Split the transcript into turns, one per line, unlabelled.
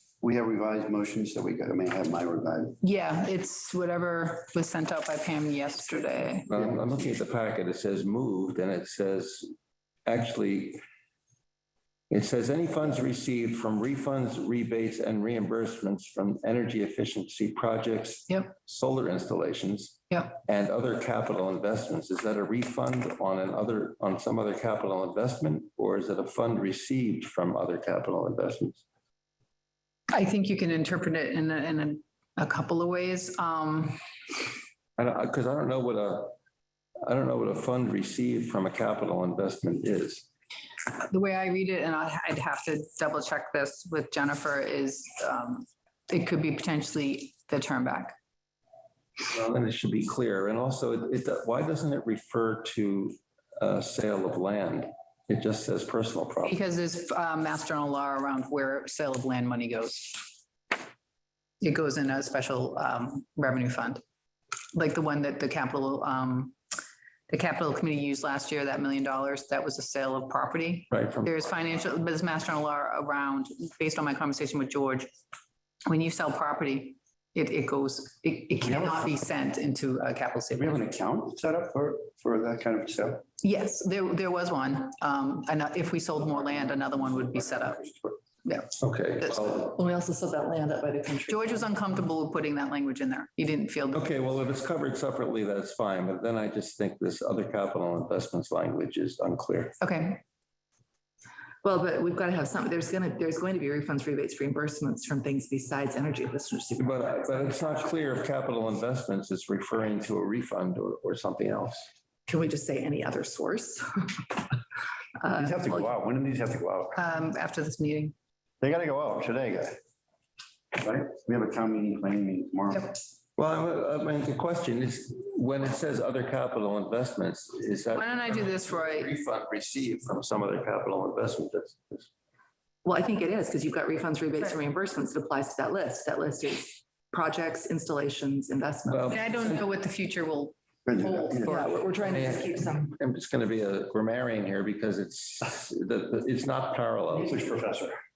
we have revised motions that we got. I may have my revised.
Yeah, it's whatever was sent out by Pam yesterday.
Um, I'm I'm looking at the packet. It says moved and it says, actually, it says any funds received from refunds, rebates and reimbursements from energy efficiency projects.
Yep.
Solar installations.
Yep.
And other capital investments. Is that a refund on another, on some other capital investment? Or is it a fund received from other capital investments?
I think you can interpret it in a, in a, a couple of ways. Um,
I don't, because I don't know what a, I don't know what a fund received from a capital investment is.
the way I read it, and I- I'd have to double check this with Jennifer, is, um, it could be potentially the turn back.
And it should be clear. And also, it, it- why doesn't it refer to uh, sale of land? It just says personal property.
Because there's uh, mass general law around where sale of land money goes. It goes in a special um, revenue fund, like the one that the capital, um, the capital committee used last year, that million dollars, that was a sale of property.
Right, from,
There's financial, there's mass general law around, based on my conversation with George, when you sell property, it, it goes, it it
We have a-
cannot be sent into a capital
Do we have
savings.
an account set up for, for that kind of stuff?
Yes, there, there was one. Um, And if we sold more land, another one would be set up.
okay.
That's-
well,
We also saw that land up by the country.
George was uncomfortable with putting that language in there. He didn't feel,
Okay, well, if it's covered separately, that's fine. But then I just think this other capital investments language is unclear.
okay,
Well, but we've got to have some, there's gonna, there's going to be refunds, rebates, reimbursements from things besides energy efficiency.
But, but it's not clear if capital investments is referring to a refund or, or something else.
Can we just say any other source? Uh,
These have to go out. When do these have to go out?
um, after this meeting.
They gotta go out today, guys. Right? We have a town meeting planning meeting tomorrow.
Yep.
Well, I I mean, the question is, when it says other capital investments, is that?
Why don't I do this, Roy?
Refund received from some other capital investment that's. that's-
Well, I think it is, because you've got refunds, rebates, and reimbursements that applies to that list. That list is projects, installations, investments.
Well,
And I don't know what the future will
Good.
hold for.
Yeah, we're we're trying to keep some.
I'm just going to be a grammarian here because it's, the- the- it's not parallel.
English professor.